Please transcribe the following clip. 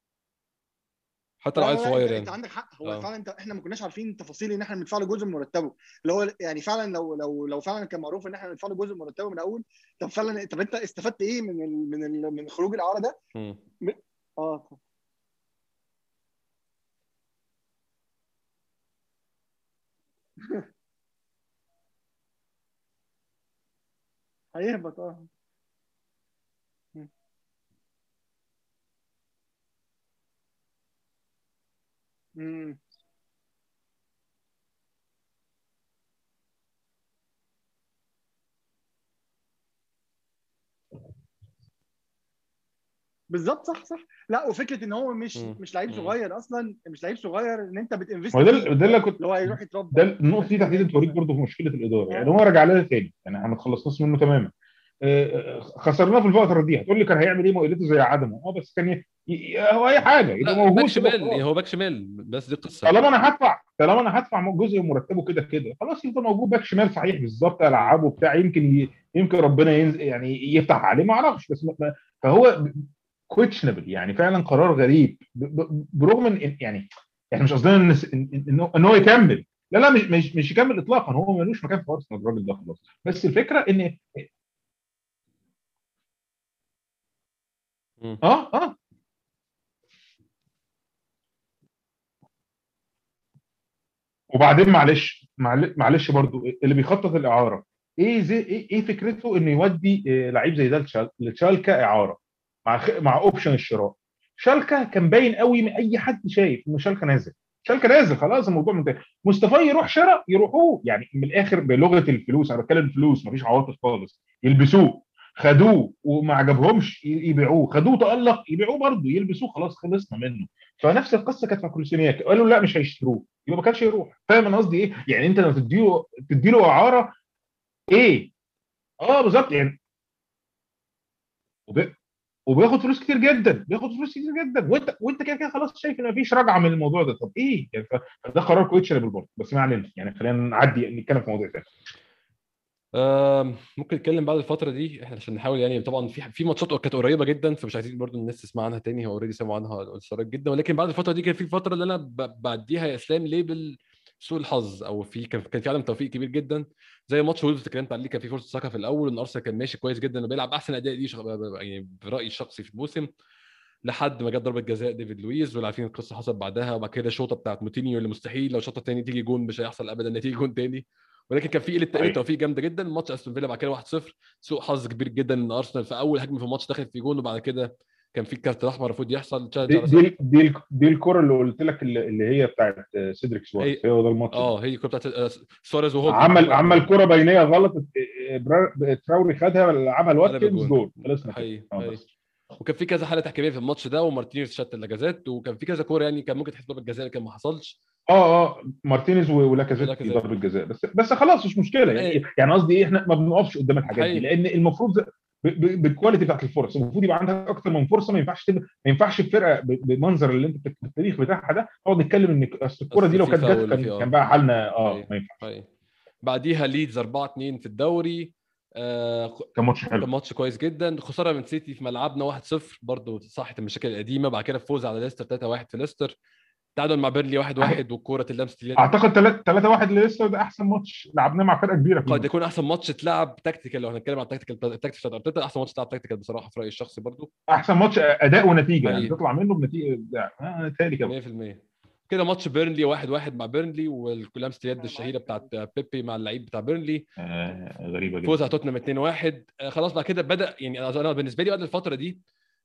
حتى لو عيل صغير يعني انت عندك حق هو آه. فعلا انت إحنا ما كناش عارفين تفاصيل إن إحنا بندفع له جزء من مرتبه اللي هو يعني فعلا لو لو لو فعلا كان معروف إن إحنا بندفع له جزء من مرتبه من الأول طب فعلا طب انت استفدت إيه من ال من ال من خروج الإعارة ده؟ مم. آه هيهبط آه امم بالظبط صح صح. لا وفكرة إن هو مش مم. مش لعيب. صغير أصلا مش لعيب صغير إن أنت بتنفست ما ده اللي كنت اللي هو هيروح يتربى. ده النقطة دي تحديدا توريك برضه في مشكلة الإدارة. يعني هو رجع لنا تاني. يعني إحنا ما تخلصناش منه تماما. خسرناه في الفترة دي. هتقول لي كان هيعمل إيه مؤيدته زي عدمه؟ آه بس كان. هو أي حاجة. يبقى موجود باك شمال هو باك شمال بس دي قصة. طالما أنا هدفع طالما أنا هدفع جزء من مرتبه كده كده خلاص يفضل موجود باك شمال صحيح بالظبط العبه بتاع يمكن ي... يمكن ربنا ينزل يعني يفتح عليه ما أعرفش بس ما... فهو كويتشنبل يعني فعلا قرار غريب. ب... ب... برغم إن يعني إحنا مش قصدنا إن ان هو يكمل. لا لا مش مش مش يكمل اطلاقا هو ملوش مكان في ارسنال الراجل ده خلاص. بس الفكرة إن آه آه. وبعدين معلش معل- معلش برضو اللي بيخطط الإعارة إيه زي إيه إيه فكرته إنه يودي آه، لعيب زي ده لتشال- لتشالكا إعارة مع خ... مع اوبشن الشراء؟ شالكا كان باين قوي من أي حد شايف إنه شالكا نازل. شالكا نازل خلاص الموضوع منتهي. مصطفى يروح شراء يروحوه. يعني من الآخر بلغة الفلوس أنا بتكلم فلوس مفيش عواطف خالص. يلبسوه. خدوه وما عجبهمش يبيعوه. خدوه تألق يبيعوه برضه يلبسوه خلاص خلصنا منه. فنفس القصة كانت مع كولوسينياك قالوا لا مش هيشتروه. يبقى ما كانش يروح. فاهم أنا قصدي إيه؟ يعني أنت لما تديله تديله إعارة إيه؟ آه بالظبط. يعني وب... وبياخد فلوس كتير جدا بياخد فلوس كتير جدا. وأنت وأنت كده كده خلاص شايف إن مفيش رجعة من الموضوع ده. طب إيه؟ يعني فده قرار كويتشنبل برضه. بس ما علينا. يعني خلينا نعدي نتكلم في موضوع تاني. ممكن نتكلم بعد الفترة دي إحنا عشان نحاول يعني طبعا في في ماتشات كانت قريبة جدا فمش عايزين برضو الناس تسمع عنها تاني هو اوريدي سمعوا عنها الاستفسارات جدا ولكن بعد الفترة دي كان في فترة اللي أنا بعديها يا إسلام ليبل سوء الحظ أو في كان في عدم توفيق كبير جدا زي ماتش وولفز اتكلمت عليه كان في فرصة ساكا في الأول ان أرسنال كان ماشي كويس جدا وبيلعب أحسن أداء ليه يعني برأيي الشخصي في الموسم لحد ما جت ضربة جزاء ديفيد لويز واللي عارفين القصة حصلت بعدها وبعد كده الشوطة بتاعت موتينيو اللي مستحيل لو شوطه تاني تيجي جون مش هيحصل ابدا ان تيجي جون تاني. ولكن كان في قلة أيوة. توفيق جامدة جدا. ماتش أستون فيلا بعد كده 1-0 سوء حظ كبير جدا إن أرسنال في أول هجمة في الماتش دخل في جون وبعد كده كان في كارت احمر المفروض يحصل. دي دي دي, دي الكرة اللي قلت لك اللي هي بتاعت سيدريك سواريز. أي- هو ده الماتش. آه هي الكرة بتاعت آه، سواريز وهو عمل عمل كرة بينية غلط. تراوري خدها الواتكنز الجون. جول خلصنا آه،. وكان في كذا حالة تحكيمية في الماتش ده ومارتينيز شت اللاجازات وكان في كذا كورة يعني كان ممكن تحسب ضربه جزاء لكن ما حصلش. آه آه مارتينيز ولاكازيت في. ضربة جزاء بس بس خلاص مش مشكلة يعني أي. يعني قصدي إيه إحنا ما بنقفش قدام الحاجات. دي لأن المفروض بالكواليتي بتاعت الفرص المفروض يبقى عندك أكتر من فرصة ما ينفعش تبقى ما ينفعش الفرقة بالمنظر اللي أنت بالتاريخ بتاعها ده نقعد نتكلم إن الكورة دي لو كانت جت كان آه. كان بقى حالنا آه. ما ينفعش. بعديها ليدز 4 2 في الدوري آه كان ماتش كان حلو ماتش كويس جدا خسارة من سيتي في ملعبنا 1-0 برضه صحت المشاكل القديمة بعد كده فوز على ليستر 3-1 في ليستر تعادل مع بيرلي 1-1 والكوره اللمسة اليد أعتقد 3 3 1 لسه ده أحسن ماتش. لعبناه مع فرقة كبيرة قد. يكون أحسن ماتش اتلعب تكتيكال لو هنتكلم عن التكتيكال التكتيك بتاعت أرتيتا أحسن ماتش اتلعب تكتيكال بصراحة في رأيي الشخصي برضه أحسن ماتش أداء ونتيجة يعني. تطلع منه بنتيجة آه تالي كده. 100% كده ماتش بيرنلي 1-1 مع بيرنلي ولمسه اليد الشهيرة بتاعت بيبي مع اللعيب بتاع بيرنلي آه غريبة جدا. فوز على توتنهام 2-1 آه، خلاص بعد كده بدأ يعني أنا بالنسبة لي بعد الفترة دي